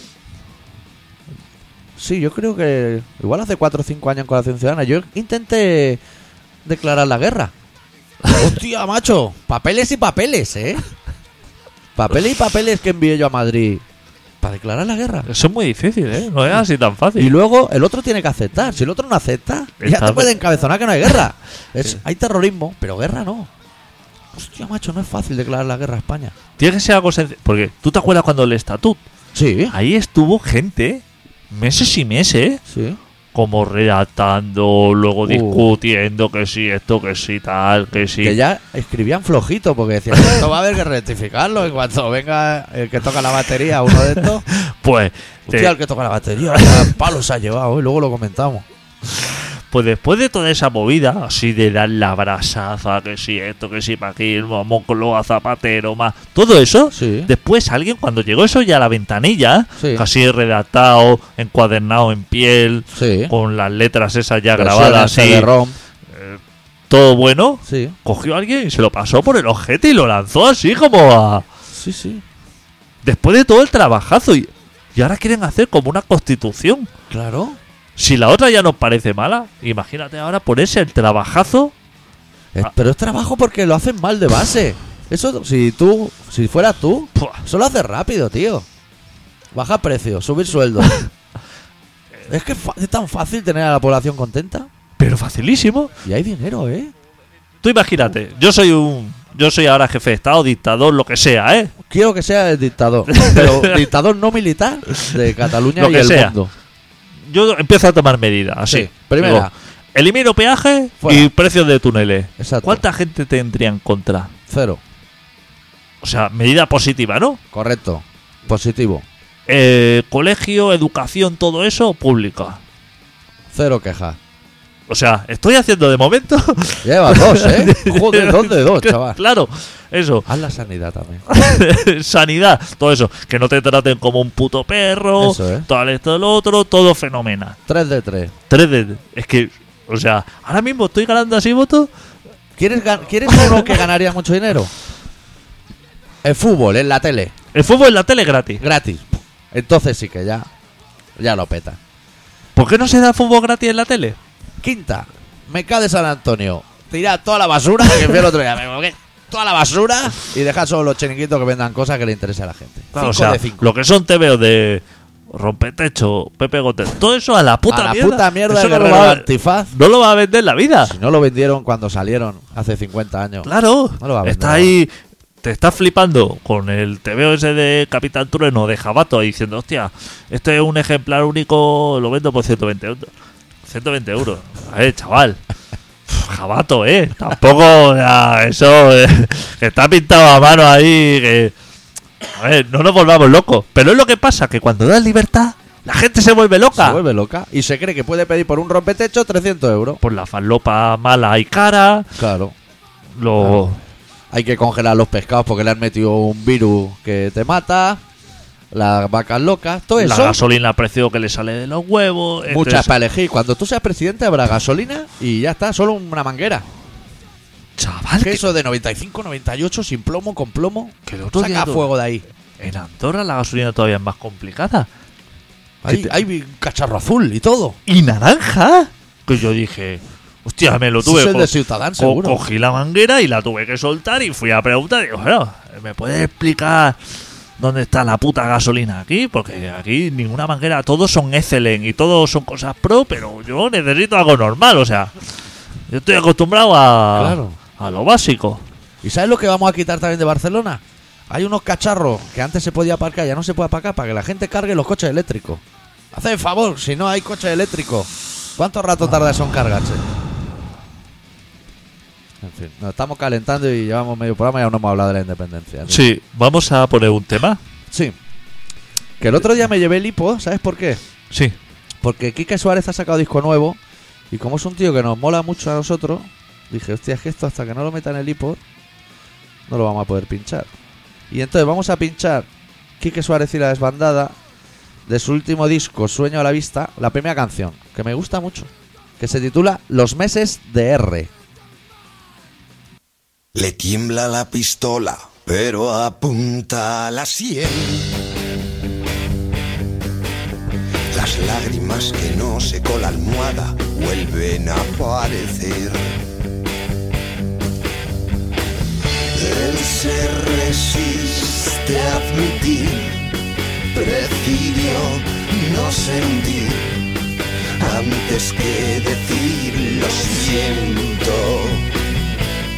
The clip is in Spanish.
Sí, yo creo que. Igual hace 4 o 5 años en Coalición Ciudadana. Yo intenté declarar la guerra. Hostia, macho. Papeles y papeles, ¿eh? Papeles y papeles que envié yo a Madrid. Para declarar la guerra. Eso es muy difícil, ¿eh? No es así tan Y fácil. luego el otro tiene que aceptar. Si el otro no acepta, ya Está- te puede encabezonar que no hay guerra. Es- Hay terrorismo, pero guerra no. Hostia, macho, no es fácil declarar la guerra a España. Tiene que ser algo sencillo. Porque tú te acuerdas cuando el estatut. Sí, Ahí estuvo gente, meses y meses, sí. como redactando, luego Uh. discutiendo que sí, esto, que sí, tal, que sí. Que ya escribían flojito porque decían, esto va a haber que rectificarlo. En cuanto venga el que toca la batería, uno de estos. Pues, te- Hostia, el que toca la batería, vaya palo se ha llevado. Y luego lo comentamos. pues después de toda esa movida, así de dar la brasaza, que sí, esto, que sí, para aquí, Moncloa, Zapatero, más. Todo eso, Sí. Después alguien, cuando llegó eso ya a la ventanilla, Sí. así redactado, encuadernado en piel, Sí. con las letras esas ya Versiones grabadas, así, CD-ROM, todo bueno, Sí. cogió a alguien y se lo pasó por el ojete y lo lanzó así como a... Sí, sí. Después de todo el trabajazo y, y ahora quieren hacer como una constitución. Claro. Si la otra ya nos parece mala, imagínate ahora ponerse el trabajazo. Es- Ah. Pero es trabajo porque lo hacen mal de base. Eso, si tú, si fueras tú, ¡pua! eso lo haces rápido, tío. Baja precio, subir sueldo. es que es fa- es tan fácil tener a la población contenta. Pero facilísimo. Y hay dinero, ¿eh? Tú imagínate, yo soy un... Yo soy ahora jefe de Estado, dictador, lo que sea, ¿eh? Quiero que sea el dictador. Pero dictador no militar de Cataluña Lo y que el sea. mundo. yo empiezo a tomar medidas. Así. Sí, primera. Digo, elimino peaje Fuera. y precios de túneles. Exacto. ¿Cuánta gente tendría en contra? Cero. O sea, medida positiva, ¿no? Correcto. Positivo. Eh, colegio, educación, todo eso, pública. Cero quejas. O sea, estoy haciendo de momento. Lleva dos, ¿eh? Joder, dos de dos, Oh, chaval. claro, eso. Haz la sanidad también. Sanidad, todo eso. Que no te traten como un puto perro. Eso, ¿eh? Tal, esto, lo otro, todo fenomenal. Tres de tres. Tres de. Es que, o sea, ahora mismo estoy ganando así votos. ¿Quieres, gan- ¿Quieres uno que ganaría mucho dinero? El fútbol, en la tele, El fútbol en la tele es gratis. gratis. Entonces sí que ya, ya lo peta. ¿Por qué no se da fútbol gratis en la tele? Quinta, Meca de San Antonio. Tira toda la basura que fui el otro día. me equivoqué. Toda la basura y deja solo los chiringuitos que vendan cosas que le interese a la gente. Claro, cinco o sea, de cinco. lo que son TVO de Rompetecho, Pepe Gotel, todo eso a la puta a la mierda. puta mierda de Eso no lo, Guerrero va, Antifaz. no lo va a vender la vida. Si no lo vendieron cuando salieron hace 50 años. Claro, No lo va a vender, está ahí, te estás flipando con el TVO ese de Capitán Trueno de Jabato y diciendo, hostia, este es un ejemplar único, lo vendo por 120 euros. 120 euros, a ver, chaval. Pff, Jabato, eh. Tampoco, o sea, eso, eh, que está pintado a mano ahí, que. A ver, no nos volvamos locos. Pero es lo que pasa, que cuando das libertad, la gente se vuelve loca. Se vuelve loca y se cree que puede pedir por un rompetecho 300 euros. Por la falopa mala y cara, Claro. lo. Hay que congelar los pescados porque le han metido un virus que te mata. Las vacas locas, todo la eso. gasolina a precio que le sale de los huevos. Muchas entonces, para elegir. Cuando tú seas presidente habrá gasolina y ya está, solo una manguera. Chaval, Que Ah, que, Pues eso de 95, 98, sin plomo, con plomo. que el otro día Saca tu- fuego de ahí. En Andorra la gasolina todavía es más complicada. Hay, te- hay un cacharro azul y todo. ¿Y naranja? Que yo dije, hostia, me lo Eso tuve. es el co- de Ciutadán, co- seguro. cogí la manguera y la tuve que soltar y fui a preguntar. Digo, bueno, ¿me puedes explicar dónde está la puta gasolina aquí? Porque aquí ninguna manguera, todos son Excelen y todos son cosas pro, pero yo necesito algo normal, o sea. Yo estoy acostumbrado a, Claro. a lo básico. ¿Y sabes lo que vamos a quitar también de Barcelona? Hay unos cacharros que antes se podía aparcar, ya no se puede aparcar para que la gente cargue los coches eléctricos. Haced el favor, si no hay coches eléctricos. ¿Cuánto rato tarda eso en cargarse? En fin, nos estamos calentando y llevamos medio programa y aún no hemos hablado de la independencia. tío. Sí, vamos a poner un tema. Sí. Que el otro día me llevé el hipo, ¿sabes por qué? Sí. Porque Quique Suárez ha sacado disco nuevo y como es un tío que nos mola mucho a nosotros, dije, hostia, es que esto hasta que no lo metan en el iPod no lo vamos a poder pinchar. Y entonces vamos a pinchar Quique Suárez y la desbandada de su último disco, Sueño a la Vista, la primera canción, que me gusta mucho, que se titula Los meses de R. Le tiembla la pistola, pero apunta a la sien. Las lágrimas que no secó la almohada vuelven a aparecer. Él se resiste a admitir, prefirió no sentir antes que decir lo siento.